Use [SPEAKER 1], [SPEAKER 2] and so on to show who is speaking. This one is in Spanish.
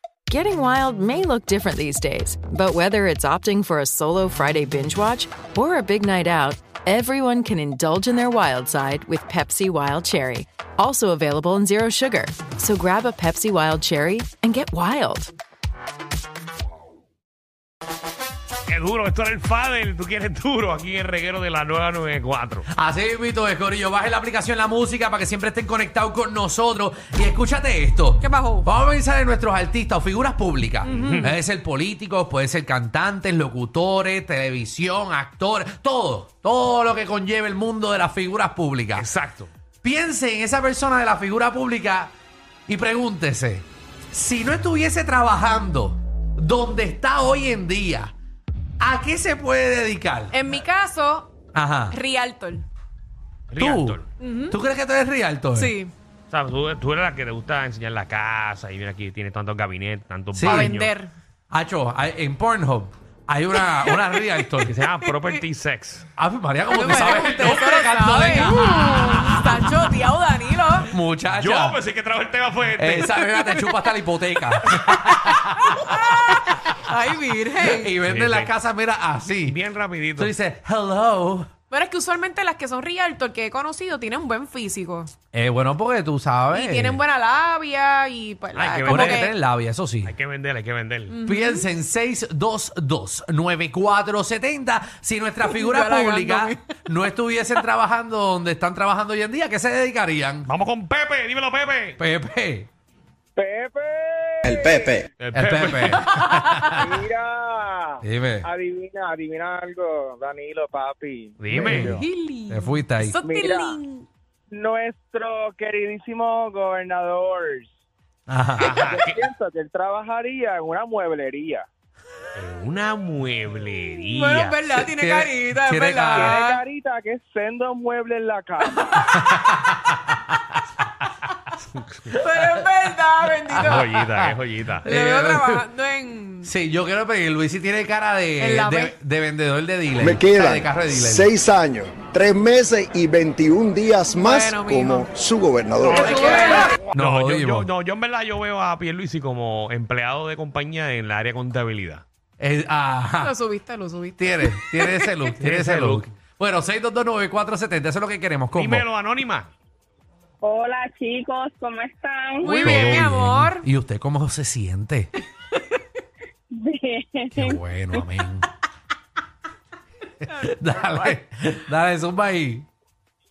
[SPEAKER 1] Getting wild may look different these days, but whether it's opting for a solo Friday binge watch or a big night out, everyone can indulge in their wild side with Pepsi Wild Cherry, also available in Zero Sugar. So grab a Pepsi Wild Cherry and get wild.
[SPEAKER 2] Es duro, esto era el Fadel, tú quieres duro aquí en el reguero de la 994.
[SPEAKER 3] Así invito es, Corillo. Baje la aplicación La Música para que siempre estén conectados con nosotros. Y escúchate esto.
[SPEAKER 4] ¿Qué pasó?
[SPEAKER 3] Vamos a pensar en nuestros artistas o figuras públicas. Pueden ser políticos, pueden ser cantantes, locutores, televisión, actores, todo. Todo lo que conlleve el mundo de las figuras públicas.
[SPEAKER 2] Exacto.
[SPEAKER 3] Piense en esa persona de la figura pública y pregúntese, si no estuviese trabajando donde está hoy en día, ¿a qué se puede dedicar?
[SPEAKER 4] En mi caso,
[SPEAKER 3] Ajá.
[SPEAKER 4] Rialtor.
[SPEAKER 3] ¿Tú?
[SPEAKER 2] Realtor.
[SPEAKER 3] ¿Tú crees que tú eres realtor?
[SPEAKER 4] Sí.
[SPEAKER 2] O sea, tú, tú eres la que te gusta enseñar la casa y mira aquí tiene tantos gabinetes, tantos
[SPEAKER 3] Sí.
[SPEAKER 4] Para
[SPEAKER 2] baños.
[SPEAKER 4] vender.
[SPEAKER 3] Hacho, hay- en Pornhub hay una, una realtor que
[SPEAKER 2] Que
[SPEAKER 3] se
[SPEAKER 2] se
[SPEAKER 3] llama...
[SPEAKER 2] llama Property Sex.
[SPEAKER 3] Ah, pues, María, como
[SPEAKER 4] Yo
[SPEAKER 3] te
[SPEAKER 4] me-
[SPEAKER 3] sabes el
[SPEAKER 4] usted
[SPEAKER 3] nombre,
[SPEAKER 4] se lo
[SPEAKER 3] canto de
[SPEAKER 4] sabe.
[SPEAKER 3] caja.
[SPEAKER 4] Está choteado, Danilo.
[SPEAKER 3] Muchacha.
[SPEAKER 2] Yo pues, pensé que trajo el tema fue este.
[SPEAKER 3] Esa bebé te chupa hasta la hipoteca.
[SPEAKER 4] Ay, virgen.
[SPEAKER 3] y vende
[SPEAKER 2] Sí,
[SPEAKER 3] la
[SPEAKER 2] sí.
[SPEAKER 3] casa, mira, así.
[SPEAKER 2] Bien rapidito.
[SPEAKER 3] Tú dices, hello.
[SPEAKER 4] Pero es que usualmente las que son Rialtor que he conocido tienen un buen físico.
[SPEAKER 3] Eh, bueno, porque tú sabes.
[SPEAKER 4] Y tienen buena labia y pues, la-
[SPEAKER 2] Ay, qué
[SPEAKER 4] como
[SPEAKER 3] Bueno, hay
[SPEAKER 2] buena
[SPEAKER 4] que-
[SPEAKER 3] que tener labia, eso sí.
[SPEAKER 2] Hay que vender, hay que vender.
[SPEAKER 3] Mm. Piensa en 622-9470. Si nuestra figura
[SPEAKER 4] Yo la
[SPEAKER 3] pública
[SPEAKER 4] ganándome.
[SPEAKER 3] no estuviesen trabajando donde están trabajando hoy en día, ¿qué se dedicarían?
[SPEAKER 2] Vamos con Pepe, dímelo Pepe.
[SPEAKER 3] Pepe.
[SPEAKER 5] El Pepe.
[SPEAKER 2] El
[SPEAKER 3] El Pepe.
[SPEAKER 6] Mira,
[SPEAKER 3] Dime.
[SPEAKER 6] adivina, adivina algo, Danilo, papi.
[SPEAKER 2] Dime.
[SPEAKER 4] Gili.
[SPEAKER 3] Te fuiste ahí.
[SPEAKER 4] Sotilín.
[SPEAKER 6] Nuestro queridísimo gobernador.
[SPEAKER 3] Ajá.
[SPEAKER 2] Ajá,
[SPEAKER 6] Yo
[SPEAKER 2] que-
[SPEAKER 6] pienso que él trabajaría en una mueblería.
[SPEAKER 2] Una mueblería.
[SPEAKER 4] Bueno, es verdad, tiene
[SPEAKER 3] Tiene-
[SPEAKER 4] carita,
[SPEAKER 3] tiene
[SPEAKER 4] es
[SPEAKER 6] Tiene
[SPEAKER 4] verdad.
[SPEAKER 6] carita que es sendo mueble en la cama.
[SPEAKER 4] Pero es verdad,
[SPEAKER 2] Es
[SPEAKER 3] Ah,
[SPEAKER 4] bendito.
[SPEAKER 2] joyita, es joyita.
[SPEAKER 4] Le
[SPEAKER 3] Eh,
[SPEAKER 4] veo trabajando en...
[SPEAKER 3] Sí, yo quiero pedir. Luis sí tiene cara de,
[SPEAKER 4] En la
[SPEAKER 3] de,
[SPEAKER 4] B.
[SPEAKER 3] de vendedor de dealer.
[SPEAKER 5] Me
[SPEAKER 3] O sea,
[SPEAKER 5] quedan
[SPEAKER 3] de carro de dealer.
[SPEAKER 5] seis años, tres meses y 21 días más
[SPEAKER 4] Bueno, mijo.
[SPEAKER 5] como su gobernador.
[SPEAKER 3] No,
[SPEAKER 2] No, yo,
[SPEAKER 3] jodimos.
[SPEAKER 2] yo- no, yo en verdad yo veo a Pierluisi como empleado de compañía en el área de contabilidad.
[SPEAKER 3] Eh, ajá.
[SPEAKER 4] Lo subiste, lo subiste.
[SPEAKER 3] Tiene, tiene ese look. tiene ese
[SPEAKER 2] ese
[SPEAKER 3] look.
[SPEAKER 2] look.
[SPEAKER 3] Bueno, 6229470, eso es lo que queremos. Combo.
[SPEAKER 2] Dímelo, Anónima.
[SPEAKER 7] Hola chicos, ¿cómo están?
[SPEAKER 4] Muy
[SPEAKER 3] Todo
[SPEAKER 4] bien, mi amor.
[SPEAKER 3] ¿Y usted cómo se siente?
[SPEAKER 7] Bien.
[SPEAKER 3] Qué bueno, amén. dale, dale, zumba ahí.